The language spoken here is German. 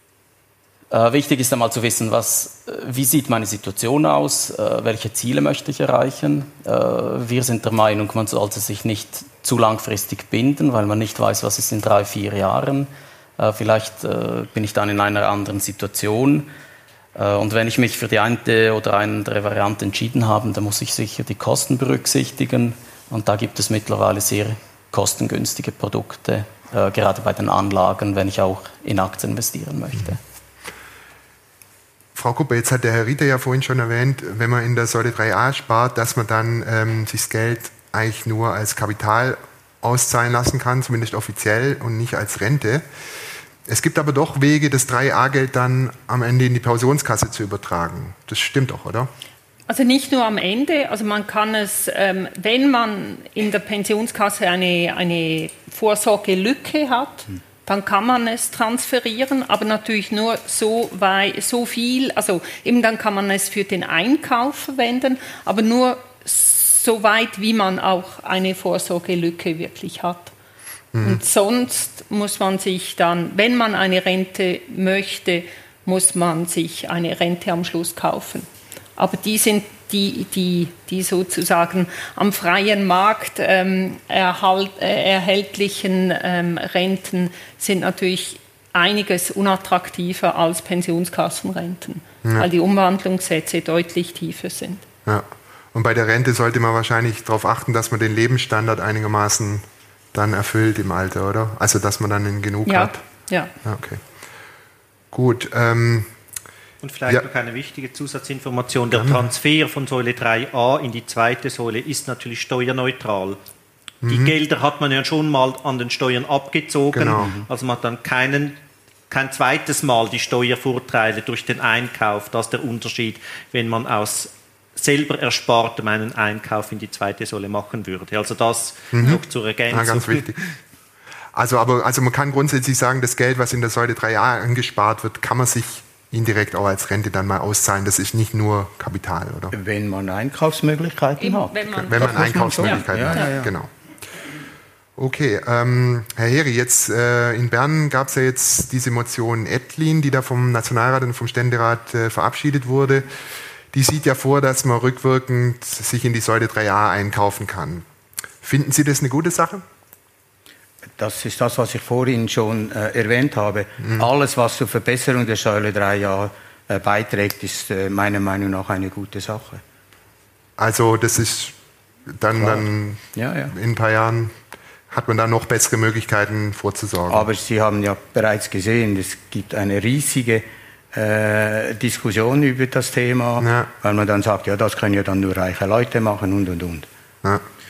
Äh, wichtig ist einmal zu wissen, was, äh, wie sieht meine Situation aus, äh, welche Ziele möchte ich erreichen. Äh, wir sind der Meinung, man sollte sich nicht zu langfristig binden, weil man nicht weiß, was ist in drei, vier Jahren. Äh, vielleicht bin ich dann in einer anderen Situation. Äh, und wenn ich mich für die eine oder andere Variante entschieden habe, dann muss ich sicher die Kosten berücksichtigen. Und da gibt es mittlerweile sehr kostengünstige Produkte, äh, gerade bei den Anlagen, wenn ich auch in Aktien investieren möchte. Frau Kuppe, jetzt hat der Herr Rieter ja vorhin schon erwähnt, wenn man in der Säule 3a spart, dass man dann ähm, sich das Geld eigentlich nur als Kapital auszahlen lassen kann, zumindest offiziell und nicht als Rente. Es gibt aber doch Wege, das 3a-Geld dann am Ende in die Pensionskasse zu übertragen. Das stimmt doch, oder? Also nicht nur am Ende, also man kann es, ähm, wenn man in der Pensionskasse eine, eine Vorsorgelücke hat, dann kann man es transferieren, aber natürlich nur so, weit, so viel, also eben dann kann man es für den Einkauf verwenden, aber nur so weit, wie man auch eine Vorsorgelücke wirklich hat. Mhm. Und sonst muss man sich dann, wenn man eine Rente möchte, muss man sich eine Rente am Schluss kaufen. Aber die sind die, die, die sozusagen am freien Markt ähm, erhalt, äh, erhältlichen ähm, Renten sind natürlich einiges unattraktiver als Pensionskassenrenten, ja. weil die Umwandlungssätze deutlich tiefer sind. Ja. Und bei der Rente sollte man wahrscheinlich darauf achten, dass man den Lebensstandard einigermaßen dann erfüllt im Alter, oder? Also dass man dann genug ja. hat. Ja. Okay. Gut. Ähm, und vielleicht ja. noch eine wichtige Zusatzinformation. Der Transfer von Säule 3a in die zweite Säule ist natürlich steuerneutral. Mhm. Die Gelder hat man ja schon mal an den Steuern abgezogen. Genau. Also man hat dann keinen, kein zweites Mal die Steuervorteile durch den Einkauf. Das ist der Unterschied, wenn man aus selber Erspartem einen Einkauf in die zweite Säule machen würde. Also das mhm. noch zur Ergänzung. Ja, ganz wichtig. Also, aber, also man kann grundsätzlich sagen, das Geld, was in der Säule 3a angespart wird, kann man sich indirekt auch als Rente dann mal auszahlen. Das ist nicht nur Kapital, oder? Wenn man Einkaufsmöglichkeiten Eben, hat. Wenn man, wenn man Einkaufsmöglichkeiten ja. hat, ja, ja, genau. Okay, ähm, Herr Heri, jetzt äh, in Bern gab es ja jetzt diese Motion Ettlin, die da vom Nationalrat und vom Ständerat äh, verabschiedet wurde. Die sieht ja vor, dass man rückwirkend sich in die Säule 3a einkaufen kann. Finden Sie das eine gute Sache? Das ist das, was ich vorhin schon äh, erwähnt habe. Mhm. Alles, was zur Verbesserung der Säule 3a äh, beiträgt, ist äh, meiner Meinung nach eine gute Sache. Also das ist dann, dann ja, ja. in ein paar Jahren hat man da noch bessere Möglichkeiten vorzusorgen. Aber Sie haben ja bereits gesehen, es gibt eine riesige äh, Diskussion über das Thema, ja. weil man dann sagt, ja, das können ja dann nur reiche Leute machen und und und. Ja.